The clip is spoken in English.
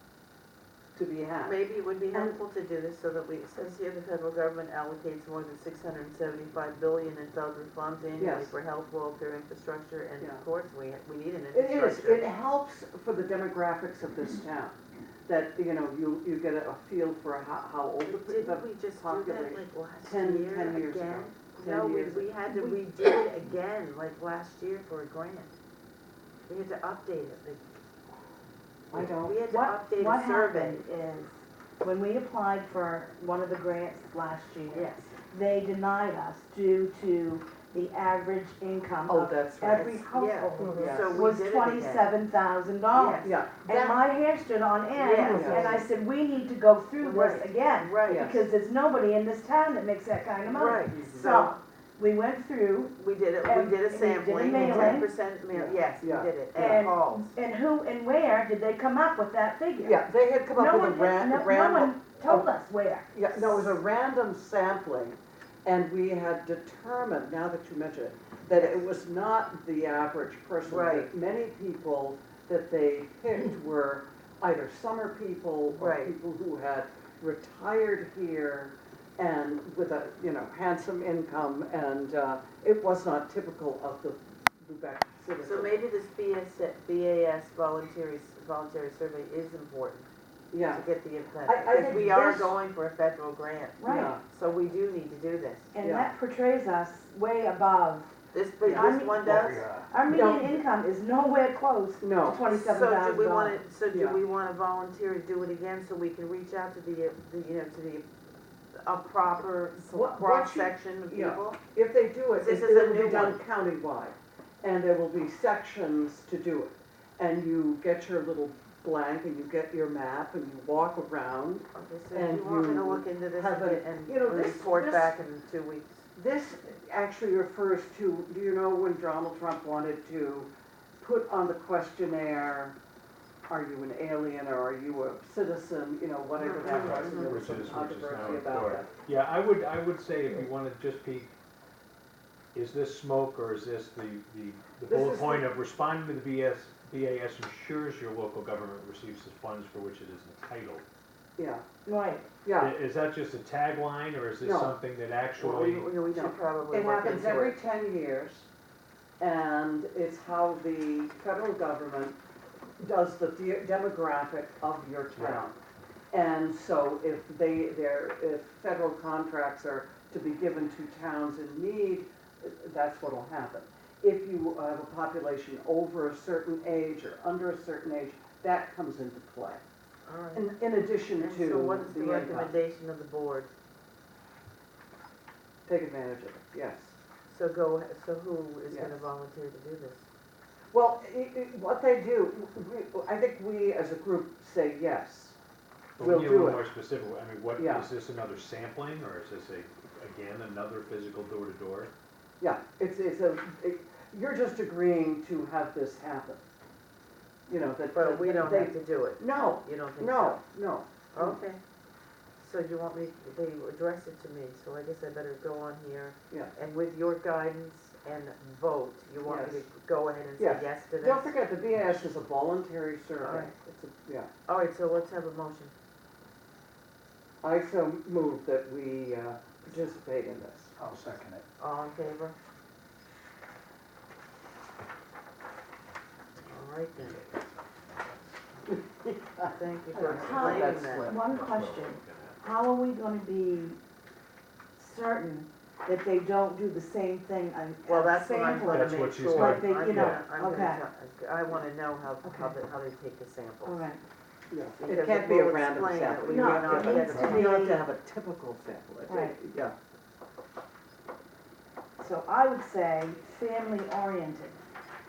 to be had. Maybe it would be helpful to do this so that we, it says here the federal government allocates more than six hundred and seventy-five billion in federal funds annually Yes. for health, welfare, infrastructure, and Yeah. of course, we, we need an It is, it infrastructure. helps for the demographics of this town, that, you know, you, you get a feel for how, how old the, Didn't the- we just do that population. like last 10 10 year years ago. again? 10 No, we, years we had to, we did it again, like last year for a grant. We had to update it, like, I don't, we had to What- update a survey. What happened is, when we applied for one of the grants last year, Yes, they denied us due to the average income oh, of that's right. every mhm. household Yes. so we was did it again. twenty-seven thousand dollars. Yeah, And my hair stood on end, Yes. and I said, we need to go through Right. this again, Right, Yes. because there's nobody in this town that makes that kind of money. right, Mhm. so. So, we went through, We did it, And- we did and we a did sampling, mailing. ten percent mail, yes, we Yeah, did it, yeah. and And- calls. and who and where did they come up with that figure? yeah, they had come No up with a one, had- ran, no, a no random, one told us where. Yeah, no, it was a random sampling, and we had determined, now that you mention it, that it was not the average person. Right. Many people that they picked were either summer people or Right. people who had retired here and with a, you know, handsome income, and uh, it was not typical of the Lubec citizen. So maybe this BS, BAS voluntary, voluntary survey is important Yeah, to get the input. I- I Because think we are this- going for a federal grant, Right, yeah. so we do need to do this. and Yeah. that portrays us way above. This, but Yeah. this one does. Our No. median income is nowhere close to No. twenty-seven So do thousand we wanna, dollars. so do Yeah. we wanna volunteer to do it again so we can reach out to the, uh, the, you know, to the, a proper What- what you- cross-section of yeah. people? If they do it, This it is a it will new be done countywide, and there will be sections to do it. And you get your little blank, and you get your map, and you walk around. Okay, so if And you want me to you look into this have a- and, you know, and this- report this- back in two weeks? This actually refers to, do you know when Donald Trump wanted to put on the questionnaire, are you an alien or are you a citizen, you know, whatever that Mhm. was, and there was some Which is- which is now controversy about required. that. Yeah, I would, I would say if you wanna just be, is this smoke or is this the, the, the This bullet is point of responding to the BS, BAS ensures your local government receives the funds for which it is entitled? Yeah, Right, yeah. I- Is that just a tagline or is this No. something that Well, we, actually, we- we No. should probably It look happens into every it. ten years, and it's how the federal government does the de- demographic of your town. And so if they, their, if federal contracts are to be given to towns in need, that's what'll happen. If you have a population over a certain age or under a certain age, that comes into play, All right. in, in addition And to so what is the the income. recommendation of the board? Take advantage of it, yes. So go, so who is gonna Yes. volunteer to do this? Well, i i what they do, we, I think we as a group say yes. but we We'll need a do little it. more specific, I mean, what, Yeah. is this another sampling or is this a, again, another physical door to door? Yeah, it's, it's a, it- you're just agreeing to have this happen. You know, that. But we that don't they- have to do it, No, you don't think no, so? no. Okay. So you want me, they address it to me, so I guess I better go on here. Yeah. And with your guidance and vote, you want me to Yes. go ahead and say Yes. yes to this? Don't forget, the BAS is a voluntary survey. Alright. It's a, yeah. All right, so let's have a motion. I so move that we uh, participate in this. I'll second it. All in favor? All right then. Thank you for How- explaining that. one question, how are we gonna be certain that they don't do the same thing on, Well, on that's what I'm sampling? gonna That's what make she's sure. gonna- Like they- I'm you know, gonna- I'm gonna okay. tell- I wanna know how, how Okay. they, how they take the samples. All right, Yeah. Because It can't it be a will random explain it. sample. We You may have not to- get it We have right. to have a typical sample. I think. Right. Yeah. so I would say family oriented.